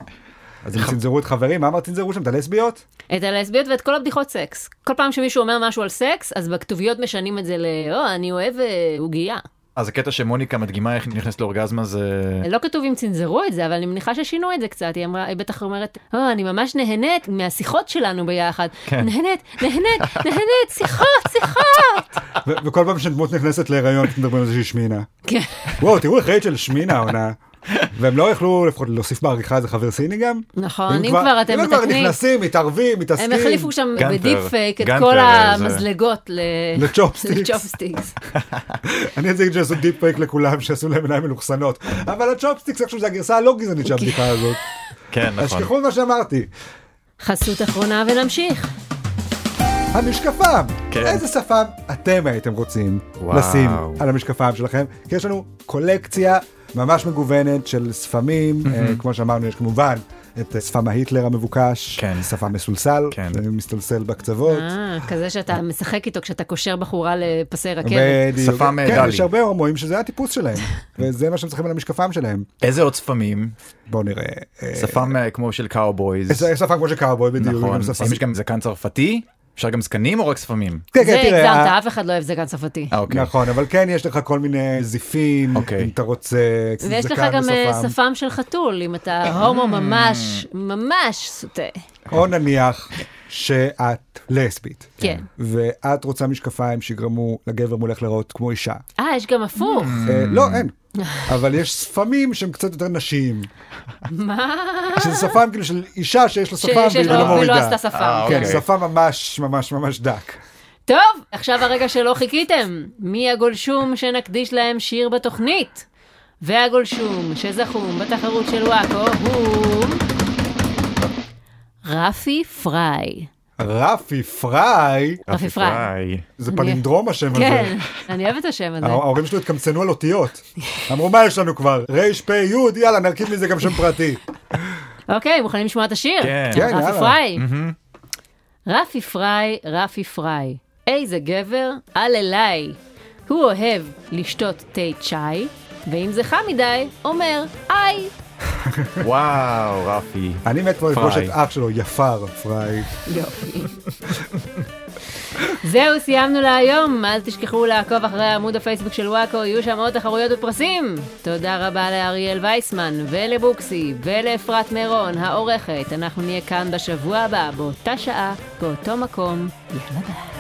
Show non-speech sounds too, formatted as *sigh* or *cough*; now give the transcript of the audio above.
אז הם צנזרו את חברים, מה אמר צנזרו שם? את הלסביות? את הלסביות ואת כל הבדיחות סקס. כל פעם שמישהו אומר משהו על סקס, אז בכתוביות משנים את זה ל... או, אני אוהב אה, עוגייה. אז הקטע שמוניקה מדגימה איך היא נכנסת לאורגזמה זה... כן. לא כתוב אם צנזרו את זה, אבל אני מניחה ששינו את זה קצת. היא אמרה, היא בטח אומרת, או, אני ממש נהנית מהשיחות שלנו ביחד. כן. נהנית, נהנית, נהנית, שיחות, שיחות. ו- וכל פעם שדמות נכנסת להיריון, אתם מדברים על זה שהיא שמינה. *laughs* כן, וואו, תראו איך רייצ'ל שמינה העונה. והם לא יכלו לפחות להוסיף בעריכה איזה חבר סיני גם? נכון, אם כבר אתם אם כבר מתקנים. נכנסים, מתערבים, מתעסקים. הם החליפו שם גנטר, בדיפ פייק את גנטר, כל איזה- המזלגות ל- *laughs* לצ'ופסטיקס. לצ'ופסטיקס. אני רציתי שעשו דיפ פייק לכולם, שעשו להם עיניים מלוכסנות. אבל הצ'ופסטיקס איכשהו זה הגרסה הלא גזענית של הבדיחה הזאת. כן, אז נכון. שכחו ממה שאמרתי. חסות אחרונה ונמשיך. המשקפיים. כן. איזה שפם אתם הייתם רוצים וואו. לשים על המשקפיים שלכם? כי יש לנו קולקציה ממש מגוונת של שפמים, אה, כמו שאמרנו, יש כמובן את אה, שפם ההיטלר המבוקש, כן. שפם מסולסל, כן. אה, מסתלסל בקצוות. אה, כזה שאתה משחק איתו כשאתה קושר בחורה לפסי רכבת. בדיוק. שפם, אה, כן, דלי. יש הרבה הומואים שזה הטיפוס *laughs* שלהם, וזה מה שהם צריכים על המשקפיים שלהם. איזה עוד שפמים? בואו נראה. אה, שפם אה, כמו של קאובויז. יש שפם כמו של קאובוי בדיוק. נכון. גם שפם- אם יש גם זקן צרפתי? אפשר גם זקנים או רק שפמים? כן, זה כן, תראה, הגזמת, ה- אף אחד לא אוהב זקן צרפתי. אה, אוקיי. נכון, אבל כן יש לך כל מיני זיפים, אוקיי. אם אתה רוצה, ויש לך זקן כן. גם אה, ושפם. שפם של חתול, אם אתה הומו ממש, ממש סוטה. כן. או נניח שאת לסבית. כן. ואת רוצה משקפיים שיגרמו לגבר מולך להיראות כמו אישה. Mm. אה, יש גם הפוך. אה, לא, אין. אבל יש שפמים שהם קצת יותר נשיים. מה? שזה שפם כאילו של אישה שיש לה ש- שפם שיש והיא לו- לא והיא לא מורידה. עשתה שפם. כן, כן. אוקיי. שפם ממש ממש ממש דק. טוב, עכשיו הרגע שלא חיכיתם. מי הגולשום שנקדיש להם שיר בתוכנית? והגולשום שזכום בתחרות של וואקו *laughs* הוא... רפי פריי. רפי פריי, רפי פריי. זה פלינדרום השם הזה. *laughs* כן, אני אוהבת את השם הזה. ההור- ההורים שלו התקמצנו על אותיות. אמרו מה יש לנו כבר? רפ"י, יאללה נרכיב מזה גם שם פרטי. אוקיי, מוכנים לשמוע את השיר? כן. של כן, רפי יאללה. פריי. רפי פריי, רפי פריי, איזה גבר, אל אליי. הוא אוהב לשתות תה צ'אי, ואם זה חם מדי, אומר איי. וואו, רפי. אני מת כבר לפגוש פריי. את אח שלו, יפר פריי. יופי. זהו, סיימנו להיום. אל תשכחו לעקוב אחרי עמוד הפייסבוק של וואקו, יהיו שם עוד תחרויות ופרסים. תודה רבה לאריאל וייסמן, ולבוקסי, ולאפרת מירון, העורכת. אנחנו נהיה כאן בשבוע הבא, באותה שעה, באותו מקום. יאללה